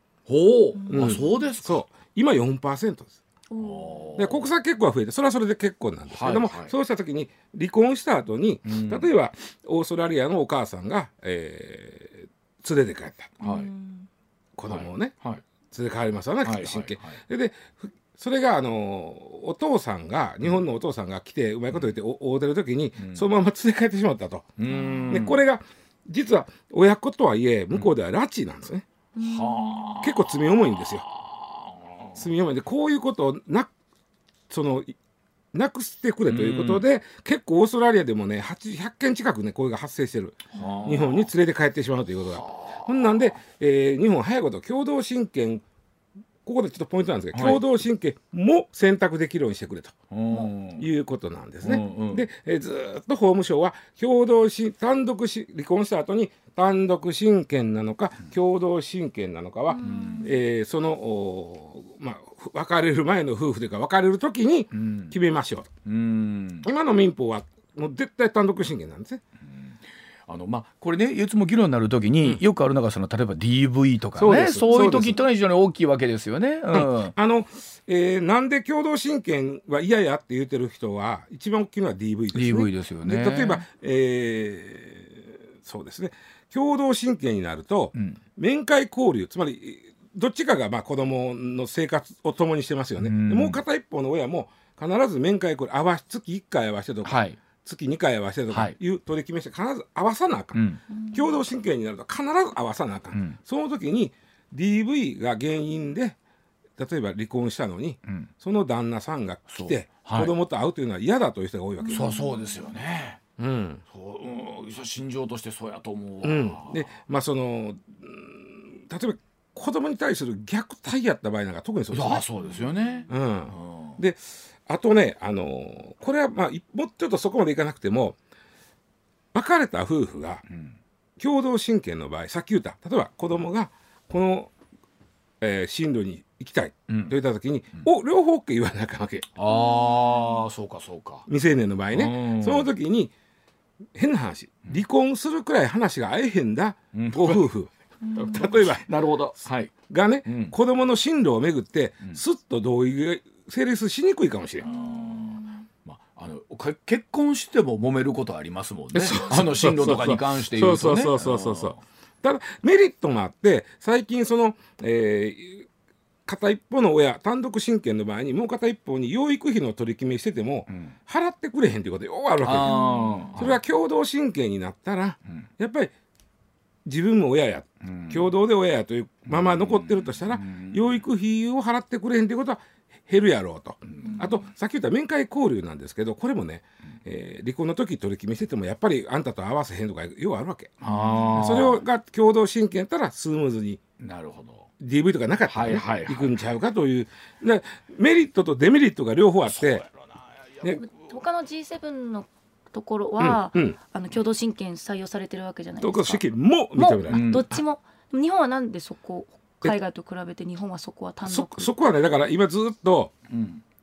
ほう、うん。あそうですか。そう。今4%です。おで国際結婚は増えてそれはそれで結婚なんですけども、はいはい。そうした時に離婚した後に、うん。例えばオーストラリアのお母さんが、えー連れて帰った。はい。子供をね、はい。連れ帰りますよね、はい親権はい。はい。でそれがあのお父さんが日本のお父さんが来てうまいこと言ってお会うてる時に、そのまま連れ帰ってしまったと、うん。でこれが実は親子とはいえ向こうでは拉致なんですね、は結構罪重いんですよ。あ。住みようでこういうことをなそのいなくしてくれということで、結構オーストラリアでもね8 100件近くねこれが発生してる。日本に連れて帰ってしまうということが。ほんなんで、えー日本早いこと共同親権ここでちょっとポイントなんですけど、はい。共同親権も選択できるようにしてくれと。うん。いうことなんですね。うんうん。で、えーずーっと法務省は共同し単独し離婚した後に単独親権なのか共同親権なのかは、えーそのまあふ別れる前の夫婦というか別れる時にうん。決めましょうと。うん。今の民法はもう絶対単独親権なんですね。あのまあこれねいつも議論になるときによくあるのがその例えば DV とかねそういう時ってのは非常に大きいわけですよね。うんあの、えーなんで共同親権は嫌やって言ってる人は一番大きいのは DV ですね。DV ですよねで例えば、えーそうですね共同親権になると、ん面会交流つまりどっちかがまあ子供の生活を共にしてますよね。うんでもう片一方の親も必ず面会交流合わし月1回合わせてとか、はい。月2回合わせてとかはいいう取り決めして必ず合わさなあかん。うん共同親権になると必ず合わさなあかん、うんその時に DV が原因で例えば離婚したのに、んその旦那さんが来て、子供と会うというのは嫌だという人が多いわけです。そうそうですよね。うんそううん心情としてそうやと思うわ。うん、でまあそのうん例えば子供に対する虐待やった場合なんか特にそういですねや。そうですよね。うんうんであとね、あのーこれはまあいもうちょっとそこまでいかなくても別れた夫婦がん。共同親権の場合さっき言った例えば子供がこの、えー進路に行きたいとうん。言った時に、お両方 OK 言わなあかんわけ。ああそうかそうか。未成年の場合ね、うん。その時に変な話離婚するくらい話が合えへんだ、うん。ご夫婦。例えばなるほど。はい。がね、うん。子供の進路をめぐって、すっと同意が成立しにくいかもしれん。まあ、あのか結婚しても揉めることありますもんね。あの進路とかに関して言うとね。そうそうそうそうそうただメリットもあって最近その、えー片一方の親単独親権の場合にもう片一方に養育費の取り決めしてても、ん。払ってくれへんということでようあるわけそれは共同親権になったら、ん。やっぱり自分も親や、ん。共同で親やというまま残ってるとしたら、養育費を払ってくれへんということは減るやろうと、あとさっき言った面会交流なんですけどこれもね、えー離婚の時取り決めしててもやっぱりあんたと合わせへんとかようあるわけ。それをが共同親権やったらスムーズになるほど。DV とかなかったら、ねはいはいはい。行くんちゃうかという。でメリットとデメリットが両方あってね。他の G7 のところは、うんうん。あの共同親権採用されてるわけじゃない同ですか。性も認められる。うんどっちも。日本はなんでそこ海外と比べて日本はそこは単そ独。そこはねだから今ずっとうん。